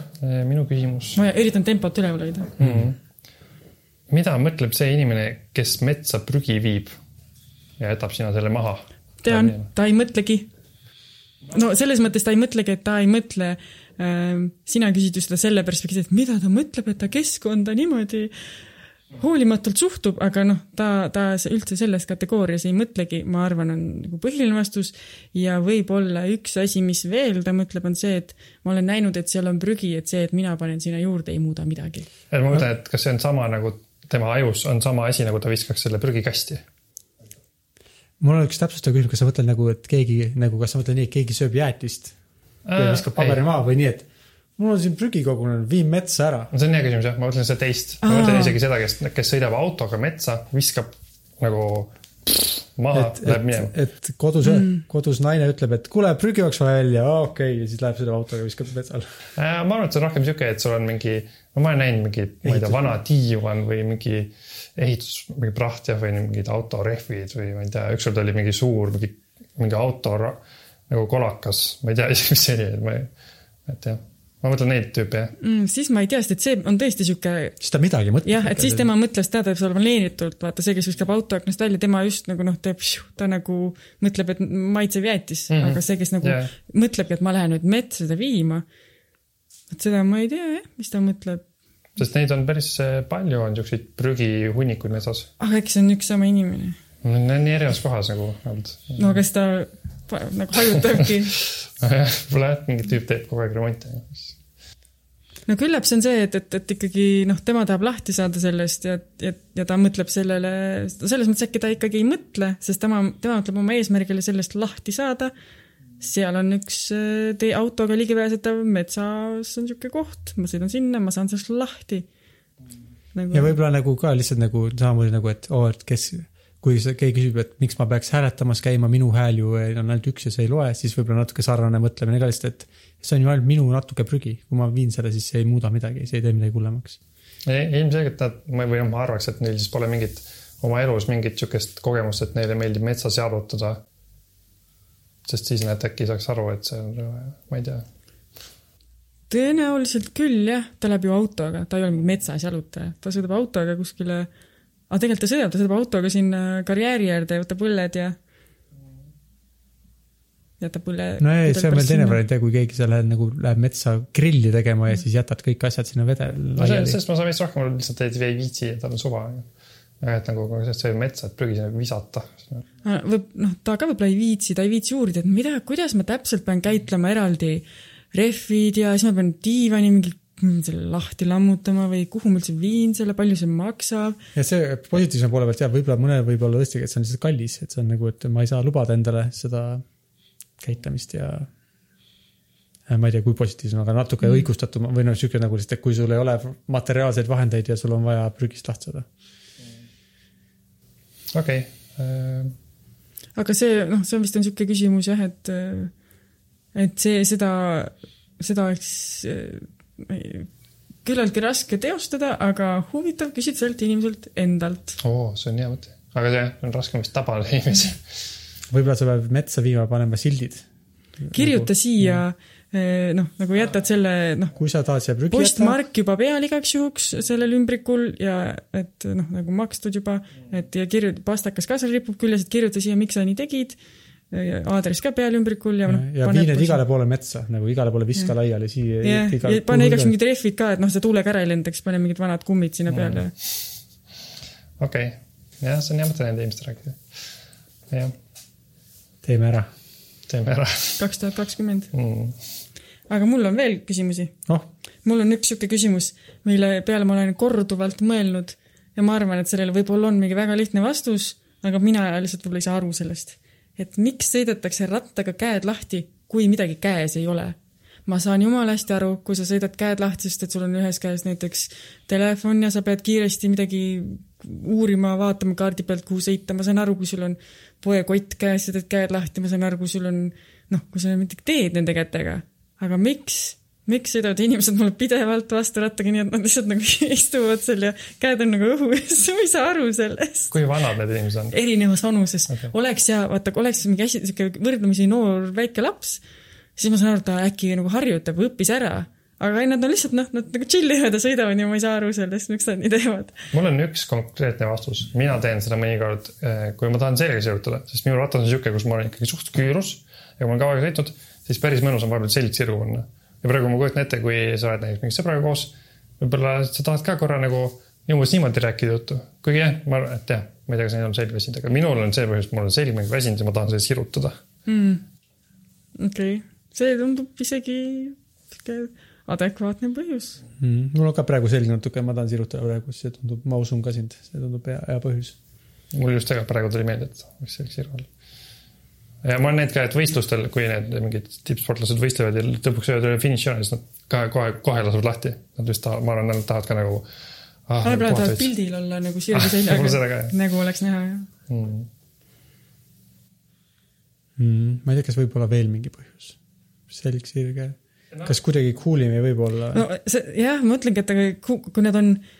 minu küsimus ma üritan tempot üleval hoida. mm. -hmm. mida mõtleb see inimene, kes metsa prügi viib ja jätab sinna selle maha? tean, ta ei mõtlegi. no selles mõttes ta ei mõtlegi, et ta ei mõtle äh,, sina küsid ju seda selle perspektiivist, et mida ta mõtleb, et ta keskkonda niimoodi hoolimatult suhtub, aga noh, ta, ta se- üldse selles kategoorias ei mõtlegi, ma arvan, on nagu põhiline vastus. ja võib-olla üks asi, mis veel ta mõtleb, on see, et ma olen näinud, et seal on prügi, et see, et mina panen sinna juurde, ei muuda midagi. et ma mõtlen, et kas see on sama nagu tema ajus on sama asi, nagu ta viskaks selle prügikasti. mul on üks täpsustav küsimus, kas sa mõtled nagu, et keegi nagu, kas sa mõtled nii, et keegi sööb jäätist ja viskab paberi maha või nii, et mul on siin prügi kogunenud, vii metsa ära. see on hea küsimus jah, ma mõtlen seda teist, ma mõtlen isegi seda, kes, kes sõidab autoga metsa, viskab nagu maha, et, läheb minema. et, kodus mm., kodus naine ütleb, et kuule, prügi jooks välja, okei okay,, ja siis läheb sõidab autoga, viskab metsale. Äh, ma arvan, et see on rohkem sihuke, et sul on mingi, no ma olen näinud mingi, ma ei tea, vana diivan või mingi ehitus, mingi praht jah, või mingid autorehvid või ma ei tea, ükskord oli mingi suur mingi, mingi auto nagu kolakas, ma ei tea isegi, mis see oli, et ma ei, et jah, ma mõtlen neid tüüpe jah. mm,. siis ma ei tea, sest et see on tõesti sihuke siis ta midagi mõtleb. jah, et siis tema mõtles, ta teeb seal planeeritult, vaata see, kes viskab auto aknast välja, tema just nagu noh, teeb, ta nagu mõtleb, et maitsev jäätis mm. -hmm. aga see, kes nagu yeah. mõtlebki, et ma lähen nüüd metsa seda viima. vot seda ma ei tea jah, mis ta mõtleb, sest neid on päris äh, palju, on siukseid prügihunnikuid metsas. aga äkki see on üks sama inimene. Need on nii erinevas kohas nagu olnud. no kas ta nagu hajutabki Pole jah, mingi tüüp teeb kogu aeg remonte. no küllap see on see, et, et, et ikkagi noh, tema tahab lahti saada sellest ja, ja, ja ta mõtleb sellele, selles mõttes äkki ta ikkagi ei mõtle, sest tema, tema mõtleb oma eesmärgile sellest lahti saada. seal on üks äh, tee autoga ligipääsetav metsas on niisugune koht, ma sõidan sinna, ma saan sellest lahti ja nagu,. võib-olla nagu ka lihtsalt nagu samamoodi nagu, et oo, et kes, kui see- keegi küsib, et miks ma peaks hääletamas käima, minu hääl ju on ainult üks ja see ei loe, siis võib-olla natuke sarnane mõtlemine ka lihtsalt, et see on ju ainult minu natuke prügi, kui ma viin selle, siis see ei muuda midagi, see ei tee midagi hullemaks. ilmselgelt nad, või noh, ma arvaks, et neil siis pole mingit oma elus mingit sihukest kogemust, et neile meeldib metsas jalutada. sest siis nad äkki saaks aru, et see on, ma ei tea. tõenäoliselt küll jah, ta läheb ju autoga, ta ei ole mingi metsas jalutaja, ta sõidab autoga kuskile, aga tegelikult ta sõidab, ta sõidab autoga sinna karjääri äärde, võtab õlled ja jätab õlle. no ei, see on veel teine variant jah, kui keegi seal läheb nagu läheb metsa grilli tegema ja siis jätad kõik asjad sinna vede laiali. sellest ma saan veits rohkem, lihtsalt ei ei viitsi, tal on suva. et nagu kui see metsa, et prügi sinna visata. võib, noh, ta ka võib-olla ei viitsi, ta ei viitsi uurida, et mida, kuidas ma täpselt pean käitlema eraldi rehvid ja siis ma pean diivani mingi mm, selle lahti lammutama või kuhu ma üldse viin selle, palju see maksab. ja see positiivse poole pealt jah, võib-olla mõnel võib olla tõesti, et see on lihtsalt kallis, et see on nagu, et ma ei saa lubada endale seda käitumist ja ma ei tea, kui positiivsem, aga natuke mm. õigustatum või noh, sihuke nagu lihtsalt, et kui sul ei ole materiaalseid vahendeid ja sul on vaja prügist lahti saada. okei okay., aga see, noh, see on vist on niisugune küsimus jah, et et see, seda, seda oleks küllaltki raske teostada, aga huvitav küsida sellelt inimeselt endalt. oo, see on hea mõte. aga see on raskem vist tabada inimesi. võib-olla sa pead metsa viima, panema sildid. kirjuta siia, noh, nagu jätad selle, noh, kui sa tahad siia prügi jätta, postmark juba peal igaks juhuks sellel ümbrikul ja et noh, nagu makstud juba, et ja kirjuta, pastakas ka seal ripub küljes, et kirjuta siia, miks sa nii tegid. Aadress ka peal ümbrikul ja noh. ja vii need igale poole metsa, nagu igale poole viska Jah. laiali siia. jah, ja pane igaks mingid rehvid ka, et noh, see tuulega ära ei lendaks, pane mingid vanad kummid sinna peale. okei, jah, see on hea mõte nende inimestele rääkida. jah, teeme ära. teeme ära kaks tuhat kakskümmend. mm.. aga mul on veel küsimusi. noh, mul on üks sihuke küsimus, mille peale ma olen korduvalt mõelnud ja ma arvan, et sellele võib-olla on mingi väga lihtne vastus, aga mina lihtsalt võib-olla ei saa aru sellest. Et miks sõidetakse rattaga käed lahti, kui midagi käes ei ole? ma saan jumala hästi aru, kui sa sõidad käed lahti, sest et sul on ühes käes näiteks telefon ja sa pead kiiresti midagi uurima, vaatama kaardi pealt, kuhu sõita, ma saan aru, kui sul on poekott käes ja teed käed lahti, ma saan aru, kui sul on noh, kui sa midagi teed nende kätega, aga miks, miks sõidavad inimesed mulle pidevalt vastu rattaga, nii et nad lihtsalt nagu istuvad seal ja käed on nagu õhus, ma ei saa aru sellest. kui vanad need inimesed on? erinevas vanuses okay., oleks ja vaata, kui oleks mingi hästi sihuke võrdlemisi noor väike laps, siis ma saan aru, et ta äkki nagu harjutab või õppis ära, aga ei, nad on lihtsalt noh, nad nagu chill ivad ja sõidavad ja ma ei saa aru sellest, miks nad nii teevad. mul on üks konkreetne vastus, mina teen seda mõnikord, kui ma tahan selga sirutada, sest minu ratas on sihuke, kus ma olen ikkagi suht küürus ja kui ma olen kaua aega sõitnud, siis päris mõnus on vahepeal selg sirgu panna. Ja praegu ma kujutan ette, kui sa oled näiteks mingi sõbraga koos, võib-olla sa tahad ka korra nagu umbes niimoodi rääkida juttu, kuigi jah, ma arvan, et jah, ma ei tea, kas neil on selg väsinud, aga minul on see põhjus, et mul on selg mingi väsinud ja ma tahan seda sirutada. okei okay., see tundub isegi sihuke adekvaatne põhjus. mm, mul on ka praegu selg natuke, ma tahan sirutada praegu, see tundub, ma usun ka sind, see tundub hea, hea põhjus. mul just tegelikult praegu tuli meelde, et võiks selg sirgu olla. Ja ma olen näinud ka, et võistlustel, kui need mingid tippsportlased võistlevad ja lõpuks jõuavad üle finišijoone, siis nad kohe, kohe, kohe lasevad lahti. Nad just tahavad, ma arvan, nad tahavad ka nagu ah,. võib-olla tahavad pildil olla nagu sirge Ah, ka, seljaga jah., nagu oleks näha jah. mm.. Mm, ma ei tea, kas võib olla veel mingi põhjus. selg sirge. kas kuidagi cool im ei või olla no see jah, ma mõtlengi, et aga ku- kui need on